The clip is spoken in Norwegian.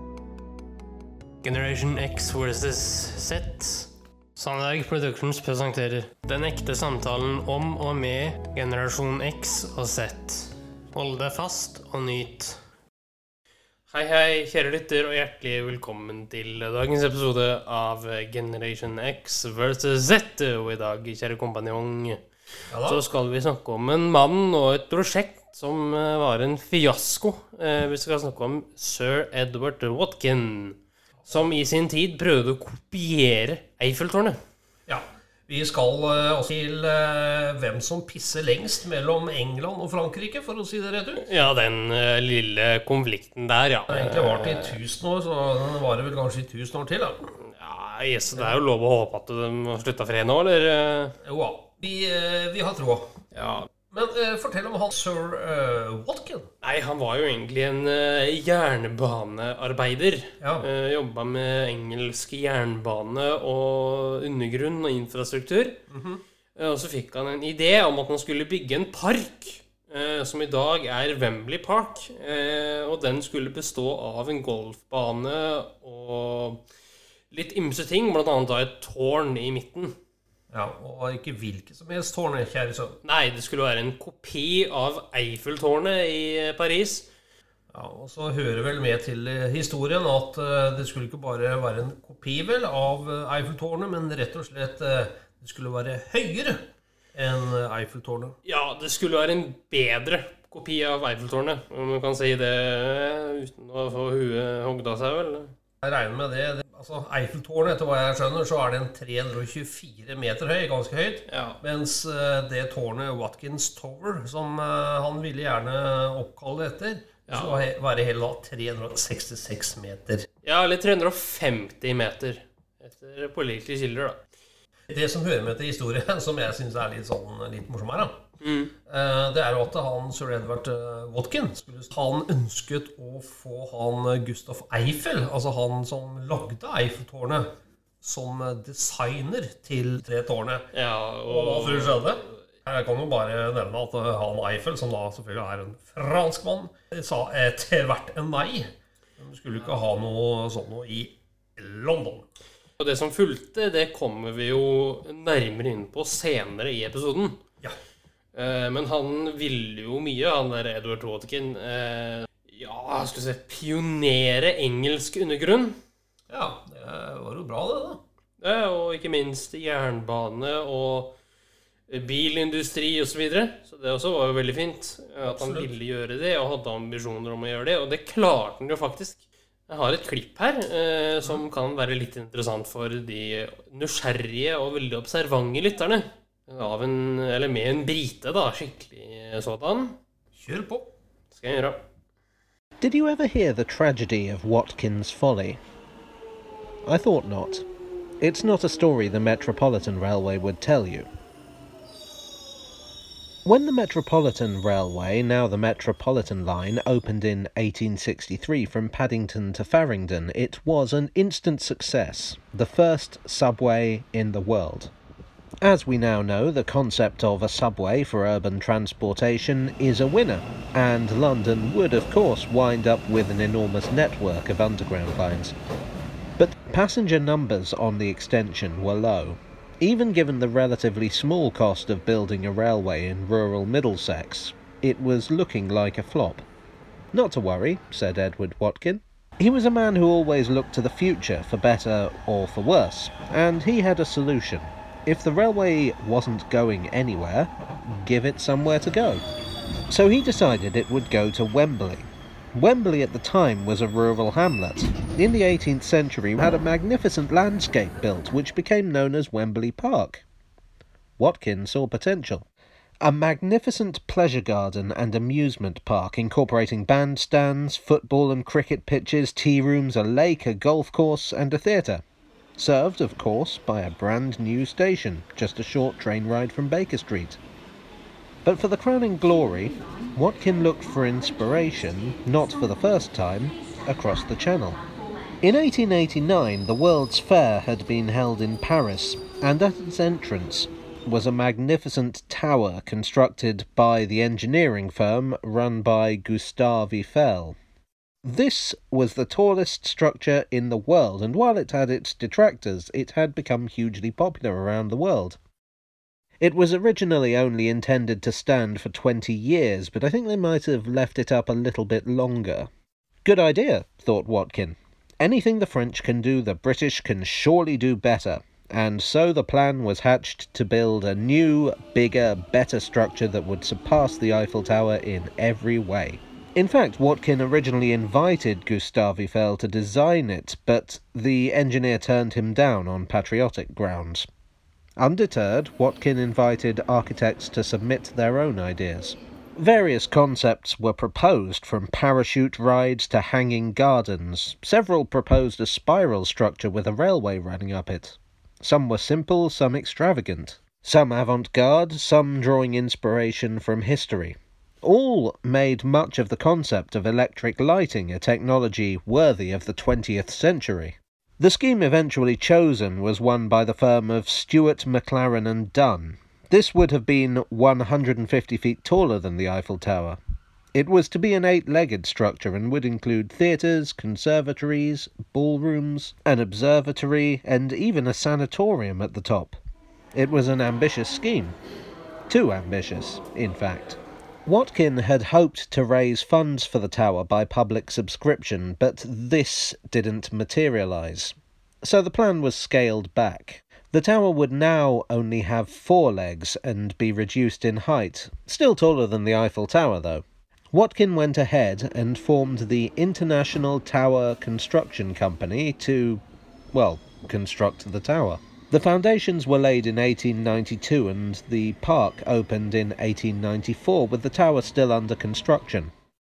Generation X versus Z. Sandberg Productions presenterer Den ekte samtalen om og med generasjon X og Z. Hold deg fast og nyt. Hei, hei, kjære lytter, og hjertelig velkommen til dagens episode av Generation X versus Z. Og i dag, kjære kompanjong, så skal vi snakke om en mann og et prosjekt som eh, var en fiasko. Eh, Vi skal snakke om sir Edward Watkin, som i sin tid prøvde å kopiere Eiffeltårnet. Ja. Vi skal eh, også til eh, hvem som pisser lengst mellom England og Frankrike, for å si det rett ut. Ja, den eh, lille konflikten der, ja. Den har egentlig vart i 1000 år, så den varer vel kanskje i 1000 år til. da. ja yes, det er jo lov å håpe at de har slutta fred nå, eller? Jo da. Vi, eh, vi har troa. Ja. Men uh, fortell om han sir uh, Watkin. Nei, han var jo egentlig en uh, jernbanearbeider. Ja. Uh, Jobba med engelsk jernbane og undergrunn og infrastruktur. Eh, og så fikk han en idé om at han skulle bygge en park, som i dag er Wembley Park. Og den skulle bestå av en golfbane og litt ymse ting, blant annet da et tårn i midten. Ja, Og ikke hvilket som helst tårn, kjære sønn. Nei, det skulle være en kopi av Eiffeltårnet i eh, Paris. Ja, og så hører vel med til eh, historien at eh, det skulle ikke bare være en kopi vel av Eiffeltårnet, men rett og slett det skulle være høyere enn Eiffeltårnet. Ja, det skulle være en bedre kopi av Eiffeltårnet, om man kan si det uten å få huet hogd av seg, vel? Jeg regner med det. Altså Eiffeltårnet, etter hva jeg skjønner, så er den 324 meter høy, ganske høyt. Ja. Mens eh, det tårnet Watkins Tower, som eh, han ville gjerne oppkalle etter, Ja. så var det hele da 366 meter. Ja, eller 350 meter, etter pålitelige kilder, da. Det som hører med til historien, som jeg syns er litt sånn litt morsom her, da, Mm. eh, det er jo at han sir Edward eh, Watkin Han ønsket å få han eh, Gustav Eiffel, altså han som lagde Eiffeltårnet, som designer til tre tårnet. Ja, Og og for skjedde? Jeg kan jo bare nevne at han Eiffel, som da selvfølgelig er en franskmann, sa etter hvert en nei. De skulle ikke ha noe sånt noe i London. og det som fulgte, det kommer vi jo nærmere inn på senere i episoden. Ja. Eh, Men han ville jo mye, han der Edward Watkin. eh, Ja, skal vi se Pionere engelsk undergrunn. Ja, det var jo bra, det, da. Ja, og ikke minst jernbane og bilindustri osv. Så, videre. så det også var jo veldig fint at han ville gjøre det og hadde ambisjoner om å gjøre det. Og det klarte han jo faktisk. Jeg har et klipp her eh, som kan være litt interessant for de nysgjerrige og veldig observante lytterne. Er av en, eller med en brite, da. Skikkelig sådan. Kjør på. Skal jeg gjøre. Did you ever hear the tragedy of Watkins' Folly? I thought not. It's not a story the Metropolitan Railway would tell you. When the Metropolitan Railway, now the Metropolitan Line, opened in 1863 from Paddington to Farringdon, it was an instant success, the first subway in the world. As we now know, the concept of a subway for urban transportation is a winner, and London would, of course, wind up with an enormous network of underground lines. But passenger numbers on the extension were low. Even given the relatively small cost of building a railway in rural Middlesex, it was looking like a flop. Not to worry, said Edward Watkin. He was a man who always looked to the future for better or for worse, and he had a solution. If the railway wasn't going anywhere, give it somewhere to go. So he decided it would go to Wembley. Wembley at the time was a rural hamlet. In the 18th century, had a magnificent landscape built which became known as Wembley Park. Watkin saw potential. A magnificent pleasure garden and amusement park incorporating bandstands, football and cricket pitches, tea rooms, a lake, a golf course, and a theatre. Served, of course, by a brand new station, just a short train ride from Baker Street. But for the crowning glory, Watkin looked for inspiration, not for the first time, across the Channel. In 1889, the World's Fair had been held in Paris, and at its entrance was a magnificent tower constructed by the engineering firm run by Gustave Eiffel. This was the tallest structure in the world, and while it had its detractors, it had become hugely popular around the world. It was originally only intended to stand for 20 years, but I think they might have left it up a little bit longer. Good idea, thought Watkin. Anything the French can do, the British can surely do better. And so the plan was hatched to build a new, bigger, better structure that would surpass the Eiffel Tower in every way. In fact, Watkin originally invited Gustave Eiffel to design it, but the engineer turned him down on patriotic grounds. Undeterred, Watkin invited architects to submit their own ideas. Various concepts were proposed, from parachute rides to hanging gardens. Several proposed a spiral structure with a railway running up it. Some were simple, some extravagant. Some avant garde, some drawing inspiration from history. All made much of the concept of electric lighting, a technology worthy of the 20th century. The scheme eventually chosen was one by the firm of Stewart, McLaren and Dunn. This would have been 150 feet taller than the Eiffel Tower. It was to be an eight-legged structure and would include theatres, conservatories, ballrooms, an observatory, and even a sanatorium at the top. It was an ambitious scheme. Too ambitious, in fact. Watkin had hoped to raise funds for the tower by public subscription, but this didn't materialise. So the plan was scaled back. The tower would now only have four legs and be reduced in height. Still taller than the Eiffel Tower, though. Watkin went ahead and formed the International Tower Construction Company to, well, construct the tower. The foundations were laid in 1892 and the park opened in 1894 with the tower still under construction.